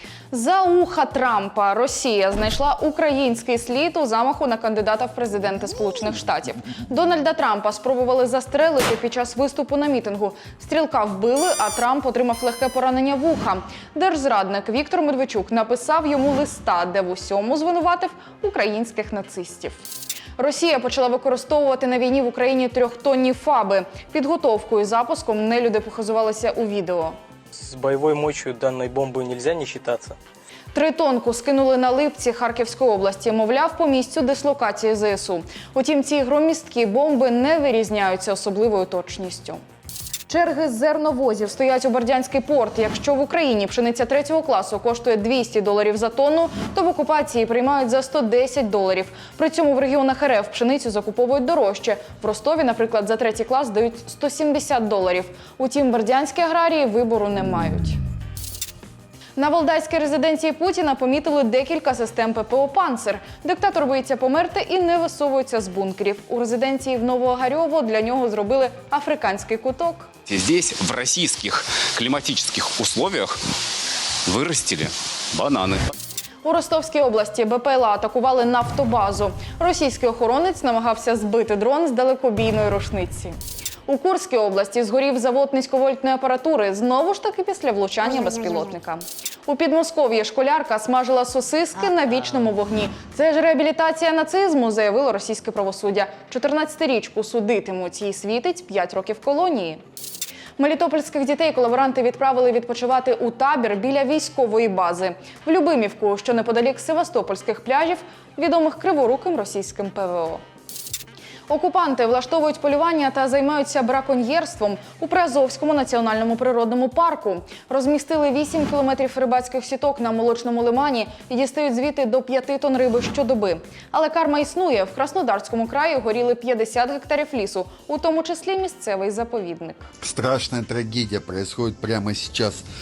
За уха Трампа Росія знайшла український слід у замаху на кандидата в президенти Сполучених Штатів. Дональда Трампа спробували застрелити під час виступу на мітингу. Стрілка вбили, а Трамп отримав легке поранення вуха. Держзрадник Віктор Медведчук написав йому листа, де в усьому звинуватив українських нацистів. Росія почала використовувати на війні в Україні трьохтонні фаби. Підготовкою і запуском нелюди похизувалися у відео. С боевой мощью данной бомбы нельзя не считаться. Тритонку скинули на липці Харківської області, мовляв, по місцю дислокації ЗСУ. Утім, ці громісткі бомби не вирізняються особливою точністю. Черги з зерновозів стоять у Бердянський порт. Якщо в Україні пшениця третього класу коштує 200 доларів за тонну, то в окупації приймають за 110 доларів. При цьому в регіонах РФ пшеницю закуповують дорожче. В Ростові, наприклад, за третій клас дають 170 доларів. Утім, бердянські аграрії вибору не мають. На Валдайській резиденції Путіна помітили декілька систем ППО «Панцер». Диктатор боїться померти і не висовується з бункерів. У резиденції в Новоогарьово для нього зробили африканський куток. Здесь, в российских климатических условиях, вырастили бананы. У Ростовській області БПЛА атакували нафтобазу. Російський охоронець намагався збити дрон з далекобійної рушниці. У Курській області згорів завод низьковольтної апаратури знову ж таки після влучання безпілотника. У Підмосков'ї школярка смажила сосиски на вічному вогні. Це ж реабілітація нацизму, заявило російське правосуддя. 14-річку судитимуть. Їй світить 5 років колонії. Мелітопольських дітей колаборанти відправили відпочивати у табір біля військової бази в Любимівку, що неподалік севастопольських пляжів, відомих криворуким російським ПВО. Окупанти влаштовують полювання та займаються браконьєрством у Приазовському національному природному парку. Розмістили 8 кілометрів рибацьких сіток на молочному лимані і дістають звідти до 5 тонн риби щодоби. Але карма існує. В Краснодарському краї горіли 50 гектарів лісу, у тому числі місцевий заповідник. Страшная трагедия происходит прямо сейчас.